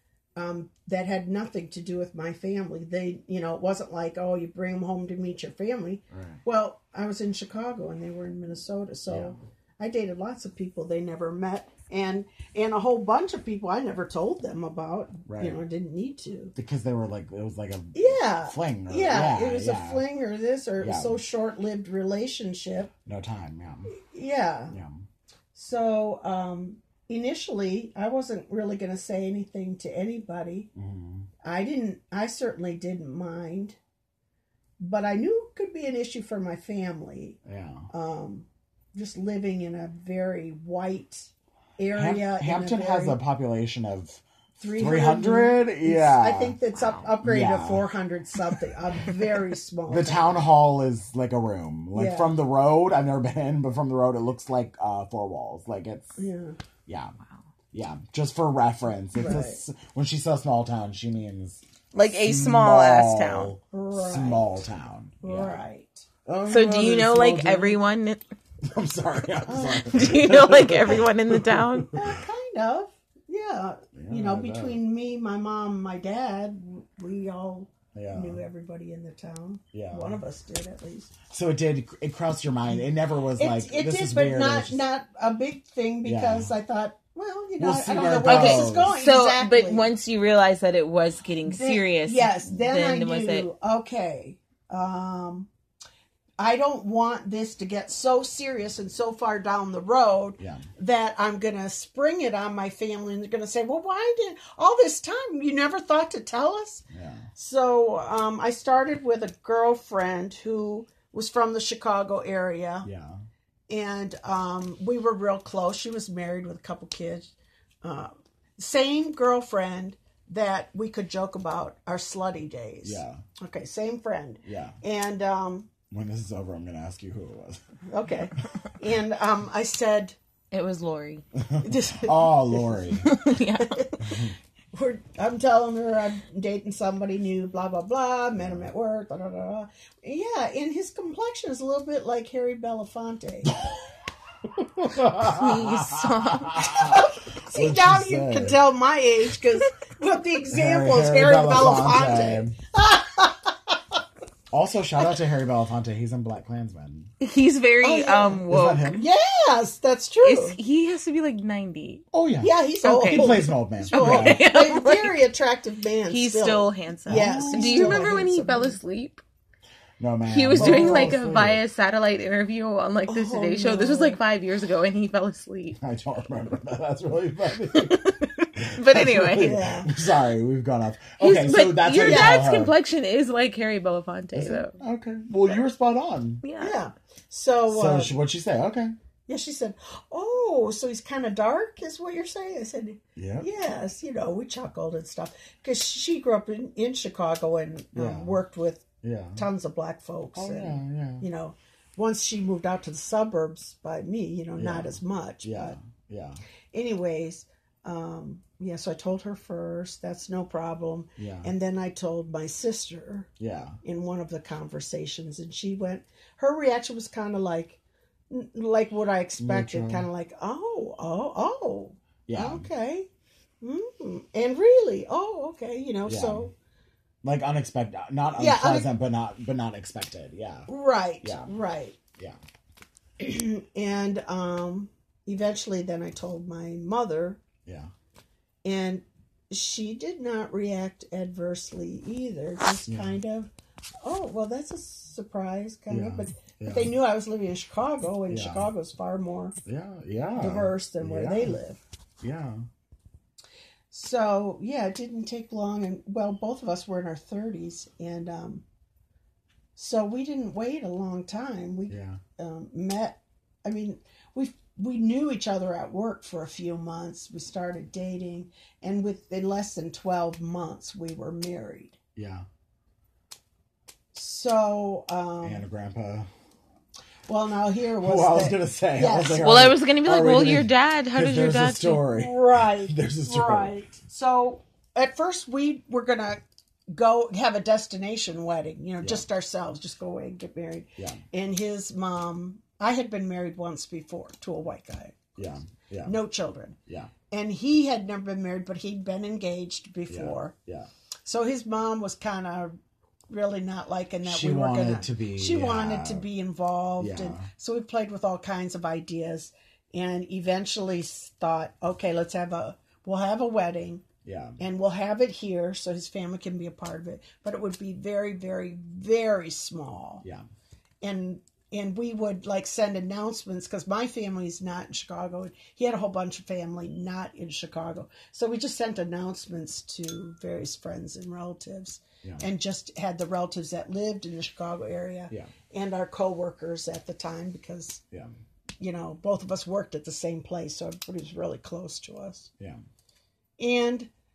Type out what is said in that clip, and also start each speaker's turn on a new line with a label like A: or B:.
A: um, that had nothing to do with my family. They, you know, it wasn't like, oh, you bring them home to meet your family.
B: right.
A: Well, I was in Chicago and they were in Minnesota, so I dated lots of people they never met, and and a whole bunch of people I never told them about.
B: Right.
A: You know, I didn't need to.
B: Because they were like, it was like a
A: Yeah,
B: fling. Or,
A: yeah,
B: yeah,
A: it was
B: yeah.
A: a fling or this, or
B: Yeah.
A: so short-lived relationship.
B: No time, yeah.
A: Yeah.
B: Yeah.
A: So um, initially, I wasn't really going to say anything to anybody.
B: hmm
A: I didn't. I certainly didn't mind, but I knew it could be an issue for my family.
B: Yeah.
A: um, just living in a very white area.
B: Ham-
A: in a
B: Hampton has a population of
A: 300.
B: 300? Yeah.
A: I think that's up upgraded
B: Yeah.
A: to 400 something. A very small.
B: the town hall is like a room. Like
A: Yeah.
B: from the road, I've never been, but from the road, it looks like uh, four walls. Like it's
A: Yeah.
B: yeah, yeah. Just for reference, it's a
A: Right.
B: s when she says small town, she means
C: Like a small ass town.
A: Right.
B: Small town. Yeah.
A: Right.
B: Oh,
C: So do you know like
B: town.
C: everyone?
B: I'm sorry. I'm sorry.
C: Do you know like everyone in the town?
A: Uh, kind of. Yeah. you know,
B: I bet.
A: between me, my mom, my dad, we all
B: yeah.
A: knew everybody in the town.
B: Yeah.
A: One of us did at least.
B: So it did. It crossed your mind. It never was
A: It,
B: like
A: it
B: this
A: did,
B: is
A: but
B: weird.
A: Not
B: just-
A: not a big thing because I thought, well, you know,
B: We'll
A: I, don't know where
B: goes.
A: this is going.
C: So,
A: exactly.
C: but once you realized that it was getting
A: Then-
C: serious,
A: yes, then, I
C: was
A: knew.
C: it?
A: Okay, um, I don't want this to get so serious and so far down the road
B: Yeah.
A: that I'm going to spring it on my family, and they're going to say, "Well, why did all this time you never thought to tell us?"
B: Yeah.
A: So um, I started with a girlfriend who was from the Chicago area
B: Yeah.
A: and um, we were real close. She was married with a couple kids. Uh, same girlfriend that we could joke about our slutty days.
B: Yeah.
A: Okay, same friend.
B: Yeah.
A: And um,
B: When this is over, I'm going to ask you who it was.
A: okay, and um, I said,
C: it was Lori.
B: Oh, Lori.
C: yeah.
A: we're, I'm telling her I'm dating somebody new, blah blah blah. Met him at work, blah blah blah. Yeah, and his complexion is a little bit like Harry Belafonte.
C: Please stop.
A: See,
B: What'd
A: now
B: she
A: you can tell my age because what the example is Harry, Belafonte.
B: Also, shout out to Harry Belafonte. He's in Black Klansman.
C: He's very
A: Oh, yeah.
C: um
B: Is
C: woke.
B: that him?
A: Yes, that's true.
C: Is- he has to be like ninety.
B: Oh yeah.
A: yeah, he's
C: Okay.
B: He plays an old man.
A: He's old.
B: Okay.
A: A very attractive man.
C: He's
A: still.
C: still, handsome.
A: Yes,
C: Do you remember when he
A: handsome
C: fell asleep?
B: No man.
C: He was
B: Oh,
C: doing like a
B: sweet.
C: via satellite interview on like the
A: Oh,
C: Today Show. This was like five years ago, and he fell asleep.
B: I don't remember that. That's really funny.
C: But anyway,
A: Yeah.
B: Sorry, we've gone off.
C: He's-
B: Okay,
C: but
B: so that's
C: your
B: what you tell
C: dad's
B: her.
C: complexion is like Harry Belafonte, though.
B: Okay. Well, you were spot on.
C: Yeah.
A: Yeah. So,
B: So
A: uh,
B: she, what'd she say? Okay.
A: yeah, she said, "Oh, so he's kind of dark, is what you're saying?" I said,
B: Yeah.
A: "Yes." You know, we chuckled and stuff because she grew up in, in Chicago and um,
B: Yeah.
A: worked with
B: Yeah.
A: tons of black folks.
B: Oh
A: and,
B: yeah, yeah.
A: You know, once she moved out to the suburbs by me, you know, not as much.
B: Yeah.
A: But
B: Yeah.
A: anyways, um, yeah. So I told her first. That's no problem.
B: Yeah.
A: And then I told my sister
B: Yeah.
A: in one of the conversations, and she went. Her reaction was kind of like, like what I expected, kind of like, oh, oh, oh,
B: Yeah.
A: okay, mm, and really, oh, okay, you know,
B: Yeah.
A: so
B: Like unexpected, not
A: Yeah,
B: unpleasant, but not, but not expected. Yeah.
A: right,
B: Yeah.
A: right,
B: Yeah.
A: and um, eventually, then I told my mother,
B: Yeah.
A: And she did not react adversely either, just
B: Yeah.
A: kind of, oh, well, that's a surprise, kind
B: Yeah.
A: of, but.
B: Yeah.
A: But they knew I was living in Chicago, and. Chicago's far more
B: Yeah. Yeah.
A: diverse than where they live.
B: Yeah.
A: So yeah, it didn't take long, and well, both of us were in our thirties, and um, so we didn't wait a long time. We
B: Yeah.
A: um, met. I mean, we we knew each other at work for a few months. We started dating, and within less than twelve months, we were married.
B: Yeah.
A: So, um,
B: And a grandpa.
A: well, now here was
B: Well, I was gonna say. I
A: Yes.
B: was like,
C: Well, I was gonna be like, well,
B: gonna-
C: your dad. How did your
B: there's
C: dad?
B: a story.
A: right.
B: There's a story.
A: Right. So at first we were gonna go have a destination wedding, you know,
B: Yeah.
A: just ourselves, just go away and get married.
B: Yeah.
A: And his mom, I had been married once before to a white guy,
B: Yeah. Yeah.
A: no children.
B: Yeah.
A: And he had never been married, but he'd been engaged before.
B: Yeah.
A: So his mom was kind of really not liking that
B: She
A: we were
B: wanted
A: gonna
B: to be,
A: she
B: yeah.
A: wanted to be involved
B: Yeah.
A: and so we played with all kinds of ideas and eventually thought okay let's have a we'll have a wedding
B: Yeah.
A: and we'll have it here so his family can be a part of it but it would be very very very small
B: Yeah.
A: and and we would like send announcements because my family's not in chicago he had a whole bunch of family not in chicago so we just sent announcements to various friends and relatives
B: Yeah.
A: and just had the relatives that lived in the chicago area
B: Yeah.
A: and our co-workers at the time because
B: Yeah.
A: you know, both of us worked at the same place, so everybody was really close to us.
B: Yeah.
A: And